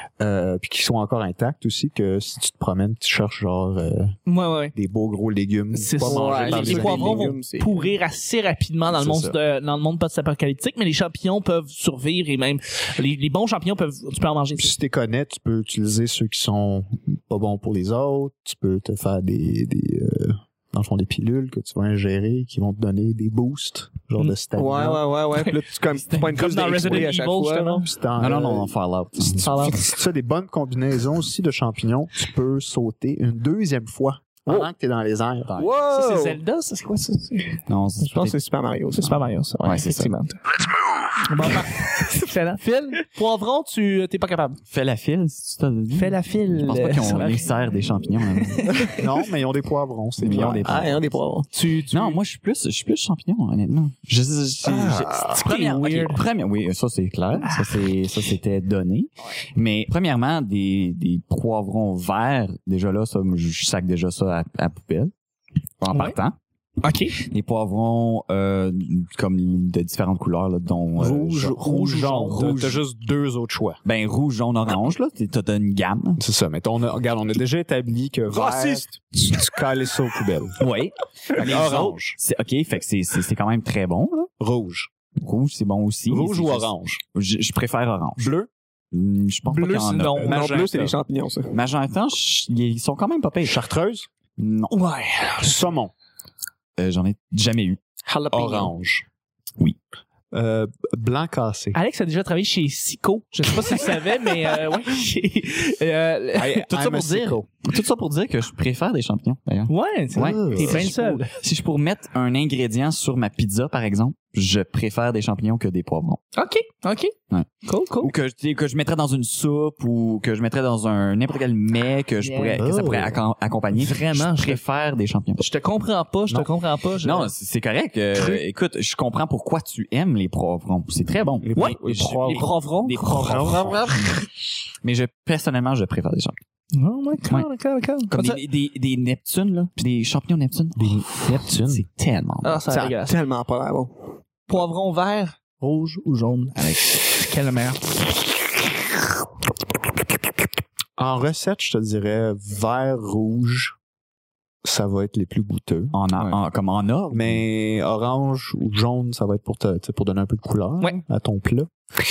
euh, puis qui sont encore intacts aussi, que si tu te promènes, tu cherches genre euh, Ouais, ouais. ouais. des beaux gros légumes. C'est pas ça, mangés ouais, par les les poivrons animaux. vont pourrir assez rapidement dans le C'est monde ça. de- dans le monde post-apocalyptique, mais les champignons peuvent survivre et même les, les bons champignons peuvent tu peux en manger. Puis si tu connais, tu peux utiliser ceux qui sont pas bons pour les autres. Tu peux te faire des, des euh, dans le fond, des pilules que tu vas ingérer qui vont te donner des boosts, genre de Ouais, stamina. ouais, ouais, ouais. Puis là, tu, comme, tu prends une Comme couche dans de Resident XP à Evil, chaque fois. là. justement. Puis si t'en- Non, non, non, non, Fallout. Si tu, Fallout. si tu fais des bonnes combinaisons aussi de champignons, tu peux sauter une deuxième fois pendant que t'es dans les airs. Wow. Ça, c'est Wow! Zelda, ça, c'est quoi ça? C'est- Non, Je pense que c'est Super Mario. ça. C'est Super Mario, ça. Ouais, c'est ça. effectivement. Bon, par- Excellent. Phil, poivron, tu euh, t'es pas capable. Fais la file, si tu t'as dit. Fais la file. Je pense pas euh, qu'on sur la- les sert des champignons. là. Non, mais ils ont des poivrons, c'est Ils bien. ont des- Ah, hein, des poivrons. Tu, tu... Non, moi, je suis plus, je suis plus champignon, honnêtement. Je, je, je- Ah, je- première- ok, weird. première- oui, ça, c'est clair. Ça, c'est, ça, c'était donné. Mais, premièrement, des, des poivrons verts, déjà là, ça, je sac déjà ça à, à poubelle. En Ouais. partant. Ok. Les poivrons, euh, comme de différentes couleurs, là, dont, euh, Rouge, ja- rouge, jaune. T'as- rouge. T'as juste deux autres choix. Ben, rouge, jaune, orange, là. T'as- T'as une gamme. C'est ça, mais on a, regarde, on a déjà établi que vert, Raciste! tu, tu cales ça aux poubelles. Oui. Les orange. C'est, ok, fait que c'est, c'est, c'est quand même très bon, là. Rouge. Rouge, c'est bon aussi. Rouge C'est ou juste- orange? Je, je préfère orange. Bleu? Hmm, Je pense Bleu, pas qu'il y en a. sinon. Euh, Non, magenta. bleu, c'est des champignons, ça. Magenta, je- ils sont quand même pas pires. Chartreuse? Non. Ouais. Saumon. Euh, J'en ai jamais eu. Jalapeno. Orange. Oui. Euh, blanc cassé. Alex a déjà travaillé chez Sico. Je sais pas si tu savais, mais euh, ouais. Euh, I- Tout ça I'm a pour dire- sicko. Tout ça pour dire que je préfère des champignons, d'ailleurs. ouais, c'est Ouais. T'es bien le seul. Si je pourrais mettre un ingrédient sur ma pizza, par exemple, je préfère des champignons que des poivrons. OK, OK. Ouais. Cool, Ou cool. que je, tu sais, que je mettrais dans une soupe ou que je mettrais dans un n'importe quel mets que, je Yeah. pourrais, que ça pourrait accom- accompagner. Oh. Vraiment, je te- je préfère des champignons. Je te comprends pas, je te Non. comprends pas. je- Non, c'est c'est correct. Euh, écoute, je comprends pourquoi tu aimes les poivrons. C'est très bon. Les Ouais. pro- les pro- Les poivrons. Des poivrons. Mais je, personnellement, je préfère des champignons. Oh my God, God, God. Comme Comme ça- des, des, des Neptunes, là. Puis des champignons Neptunes. Des Neptunes. C'est tellement bon. Ah, ça, Ça a a dégueulasse. tellement pas l'air bon. Poivron vert, rouge ou jaune. Quel meilleur. En recette, je te dirais vert, rouge. Ça va être les plus goûteux. En, or- Ouais. en- comme en or. Mais orange ou jaune, ça va être pour, te, tu sais, pour donner un peu de couleur Ouais. à ton plat.